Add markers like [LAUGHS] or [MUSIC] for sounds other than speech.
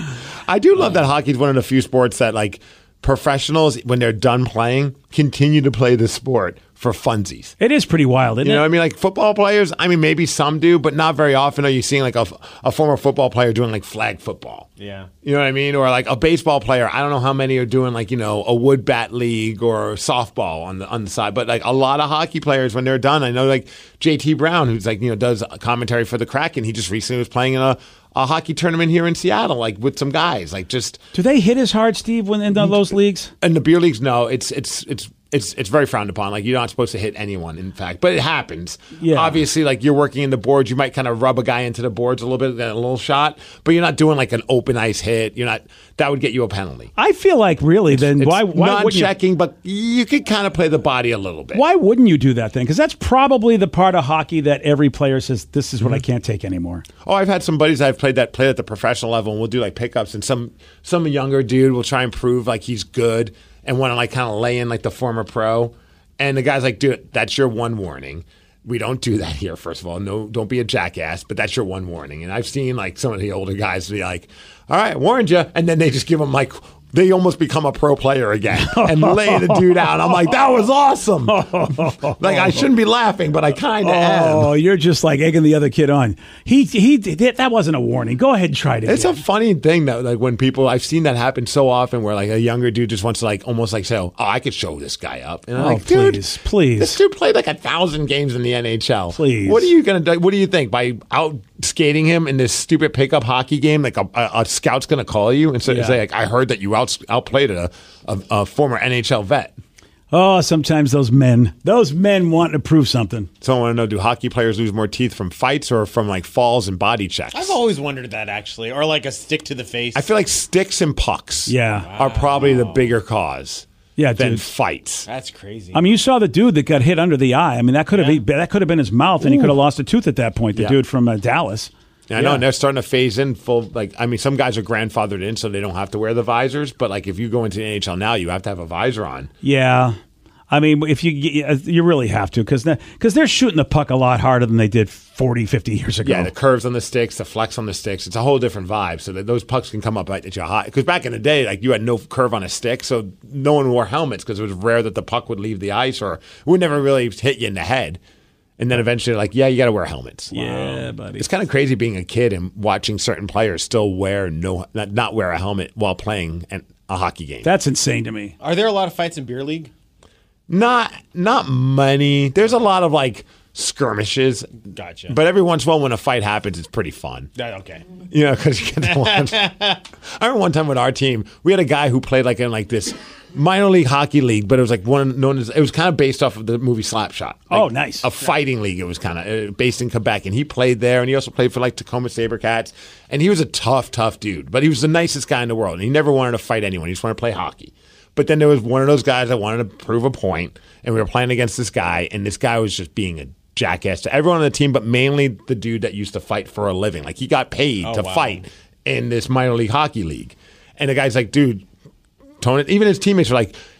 I do love that hockey is one of the few sports that like professionals when they're done playing continue to play the sport for funsies. It is pretty wild, You isn't know, what I it? mean, like football players. I mean, maybe some do, but not very often are you seeing like a, f- a former football player doing like flag football. Yeah. You know what I mean? Or like a baseball player. I don't know how many are doing like, you know, a wood bat league or softball on the on the side. But like a lot of hockey players when they're done, I know like JT Brown, who's like, you know, does commentary for the Kraken, he just recently was playing in a, a hockey tournament here in Seattle, like with some guys. Like just Do they hit as hard, Steve, when in those leagues? in the beer leagues, no, it's it's it's it's it's very frowned upon. Like you're not supposed to hit anyone, in fact, but it happens. Yeah. Obviously, like you're working in the boards, you might kind of rub a guy into the boards a little bit, then a little shot, but you're not doing like an open ice hit. You're not that would get you a penalty. I feel like really then why why wouldn't you? non-checking, but you could kind of play the body a little bit. Why wouldn't you do that then? Because that's probably the part of hockey that every player says, "This is what I Mm-hmm. can't take anymore." Oh, I've had some buddies I've played that play at the professional level, and we'll do like pickups, and some some younger dude will try and prove like he's good and want to like kind of lay in like the former pro, and the guy's like, "Dude, that's your one warning. We don't do that here. First of all, no, don't be a jackass, but that's your one warning." And I've seen like some of the older guys be like, "All right, warned you," and then they just give him like. They almost become a pro player again and lay [LAUGHS] the dude out. I'm like, that was awesome. like, I shouldn't be laughing, but I kind of am. Oh, you're just like egging the other kid on. He he did that wasn't a warning. Go ahead and try it. It's a funny thing though, like when people I've seen that happen so often, where like a younger dude just wants to like almost like say, "Oh, I could show this guy up," and I'm Oh, like, "Dude, please, please. this dude played like a thousand games in the NHL. Please. what are you gonna do? What do you think by out skating him in this stupid pickup hockey game? Like a, a, a scout's gonna call you and say, Yeah. say like, I heard that you out outplayed a, a, a former NHL vet." Oh, sometimes those men, those men want to prove something. So I want to know: Do hockey players lose more teeth from fights or from like falls and body checks? I've always wondered that actually, or like a stick to the face. I feel like sticks and pucks, Yeah. are probably the bigger cause. Yeah, than dude. fights. That's crazy. I mean, you saw the dude that got hit under the eye. I mean, that could have been- that could have been his mouth, and he Ooh. could have lost a tooth at that point. The Yeah. dude from uh, Dallas. Yeah, I know, and they're starting to phase in full. Like, I mean, some guys are grandfathered in, so they don't have to wear the visors. But like, if you go into the NHL now, you have to have a visor on. Yeah. I mean, if you get- uh, you really have to because because they're shooting the puck a lot harder than they did 40, 50 years ago. Yeah, the curves on the sticks, the flex on the sticks. It's a whole different vibe. So that those pucks can come up at you high. Because back in the day, like you had no curve on a stick, so no one wore helmets because it was rare that the puck would leave the ice or it would never really hit you in the head. And then eventually, like, yeah, you got to wear helmets. Yeah, buddy. It's kind of crazy being a kid and watching certain players still wear no not, not wear a helmet while playing an, a hockey game. That's insane to me. Are there a lot of fights in beer league? Not not money. There's a lot of like skirmishes. Gotcha. But every once in a while, when a fight happens, it's pretty fun. Yeah, okay. You know, because you get the [LAUGHS] ones. I remember one time with our team, we had a guy who played like in like this minor league hockey league, but it was like one known as it was kind of based off of the movie Slapshot. Like, Oh, nice. A fighting league. It was kind of uh, based in Quebec, and he played there, and he also played for like Tacoma SaberCats, and he was a tough, tough dude. But he was the nicest guy in the world, and he never wanted to fight anyone. He just wanted to play hockey. But then there was one of those guys that wanted to prove a point, and we were playing against this guy, and this guy was just being a jackass to everyone on the team, but mainly the dude that used to fight for a living. Like he got paid Oh, to wow. fight in this minor league hockey league. And the guy's like, dude, tone it. Even his teammates were like,